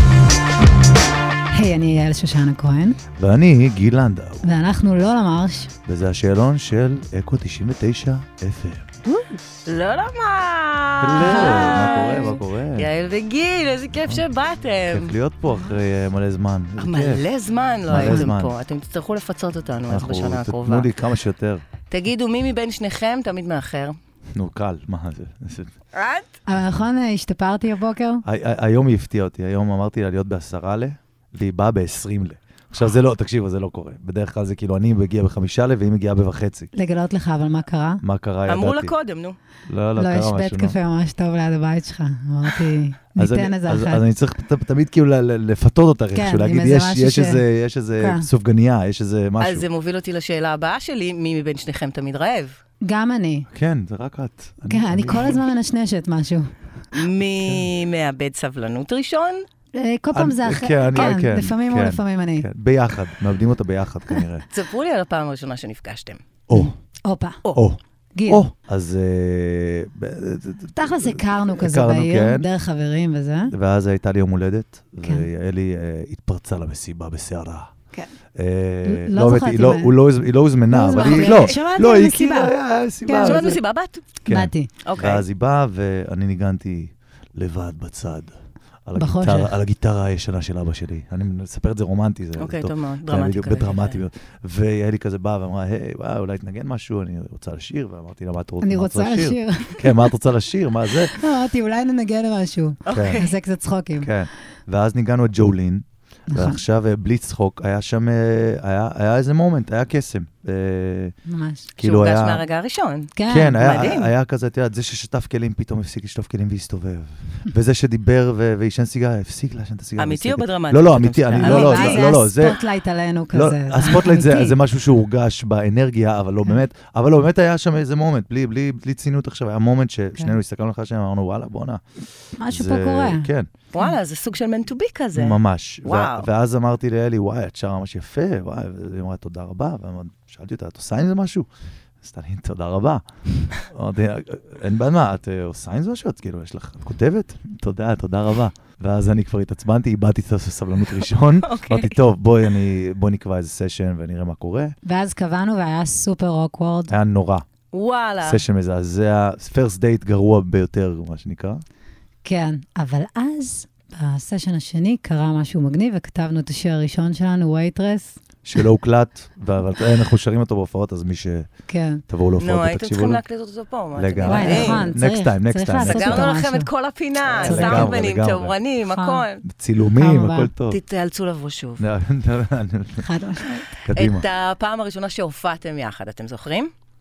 היי, אני יעל שושנה כהן, ואני גיל לנדאו, ואנחנו לא למרש. וזה השאלון של אקו 99 FM. לא למה. לא, מה קורה? מה קורה? יעל וגיל, איזה כיף שבאתם. כיף להיות פה אחרי אה, מלא זמן. איזה כיף. מלא זמן לא מלא הייתם זמן. פה, אתם תצטרכו לפצות אותנו אז אנחנו- בשנה הקרובה. תנו לי כמה שיותר. תגידו, מי מבין שניכם תמיד מאחר? נו, קל, מה זה? זה- את? אבל נכון, אה, השתפרתי הבוקר? ה- ה- היום היא הפתיעה אותי, היום אמרתי לה להיות בעשרה ל, והיא באה בעשרים ל. עכשיו זה לא, תקשיבו, זה לא קורה. בדרך כלל זה כאילו, אני מגיע בחמישה ל, והיא מגיעה בוחצי. לגלות לך, אבל מה קרה? מה קרה, ידעתי. אמרו לה קודם, נו. לא, לא, לא, קרה יש משהו. בית נו. קפה ממש טוב ליד הבית שלך. אמרתי, אז ניתן אני- איזה אז- אחת. אז אני צריך ת- תמיד כאילו ל- ל- לפתות אותך כן, איכשהו, עם להגיד, איזה יש- משהו יש ש- איזה- יש איזה כן. סופגניה, יש איזה אז משהו. זה מוביל אותי לשאלה הבאה שלי, מי מבין שניכם תמיד רעב? גם אני. כן, זה רק את. כן, אני כל הזמן מנשנשת משהו. מי כן. מאבד סבלנות ראשון? אה, כל פעם אני- זה אחר, כן, אני- כן, כן, לפעמים הוא כן, לפעמים אני. כן, ביחד, מאבדים אותה ביחד כנראה. תספרו לי על הפעם הראשונה שנפגשתם. או, הופה, או, גיל. או. אז... אה, ב- תכלס הכרנו כזה הכרנו, בעיר, כן. דרך חברים וזה. ואז הייתה לי יום הולדת, כן. ויעלי אה, התפרצה למסיבה בסערה. כן. אה, לא באמת, זוכרת היא אם לא- היה. הוא לא הוז- היא לא הוזמנה, אבל הוזמנה. היא לא, שמעתי לא, על כן, היא מסיבה. כאילו, היה היה סיבה. שמעת וזה. מסיבה בת? כן. באתי. אוקיי. ואז היא באה, ואני ניגנתי לבד בצד. על בחושך. הגיטרה, על הגיטרה הישנה של אבא שלי. אני מספר את זה רומנטי, זה זה אוקיי, טוב. טוב מאוד, כן, דרמטי בדיוק, כזה. בדרמטי מאוד. ויעלי כזה באה ואמרה, היי, וואו, אולי תנגן משהו, אני רוצה לשיר, ואמרתי לה, מה את רוצה אני מה את רוצה לשיר. כן, מה את רוצה לשיר, מה זה? אמרתי, אולי ננגן משהו. אוקיי. נעשה קצת צחוקים. כן. ואז ניגענו את ג'ולין, נכון. ועכשיו, אה, בלי צחוק, היה שם, אה, היה- היה איזה מומנט, היה קסם. אה, ממש. כאילו שהורגש היה... מהרגע הראשון. אה, כן, היה, מדהים. היה כזה, את יודעת, זה ששטף כלים פתאום הפסיק לשטוף כלים והסתובב. וזה שדיבר ו- ועישן סיגריה, הפסיק לעשן את הסיגריה. אמיתי או והפסיק- בדרמטי? לא, לא, פתאום אמיתי, אני, סיגריה? לא, לא, אמיתי, לא, זה לא, זה... הספוטלייט אה, עלינו לא, כזה. הספוטלייט זה, אמיתי. אה. זה משהו שהורגש באנרגיה, אבל לא באמת, אבל לא, באמת היה שם איזה מומנט, בלי, בלי, בלי ציניות עכשיו, היה מומנט ששנינו הסתכלנו אחד לשני, אמרנו, וואלה, בואנה. כן. משהו זה- פה קורה. כן, וואלה, זה סוג של man to be כזה. ממש. ו- וואו. ואז אמרתי לאלי, וואי, את שרה ממש יפה, וואי, והיא אמרה, תודה רבה, ושאלתי אותה, את עושה עם זה משהו? אז תעני, תודה רבה. אמרתי, אין בעיה, מה, את אה, עושה עם זה משהו? את כאילו, יש לך, את כותבת? תודה, תודה רבה. ואז אני כבר התעצבנתי, איבדתי את הסבלנות ראשון. אוקיי. אמרתי, טוב, בואי אני- בואי נקבע איזה סשן ונראה מה קורה. ואז קבענו והיה סופר אוקוורד. היה נורא, וואלה. סשן מזעזע, פרסט דייט גרוע ביותר, מה שנקרא. כן, אבל אז, בסשן השני, קרה משהו מגניב וכתבנו את השיר הראשון שלנו, וייטרס. שלא הוקלט, ו- אבל אנחנו שרים אותו בהופעות, אז מי כן. שתבואו להופעות נו, הייתם ותקשיבו צריכים לו. להקליט אותו פה. מה, לגמרי. אתם וואי, יודעים? נכון, אה, Next צריך. time, next צריך time, לעשות next אותו סגרנו לכם משהו. את כל הפינה, לגמרי, סאונדמנים, לגמרי. תאורנים, נכון. הכל. צילומים, פעם הבאה. הכל טוב. תיאלצו לבוא שוב. לא, לא, לא, חד משמעית. קדימה. את הפעם הראשונה שהופעתם יחד, אתם זוכרים?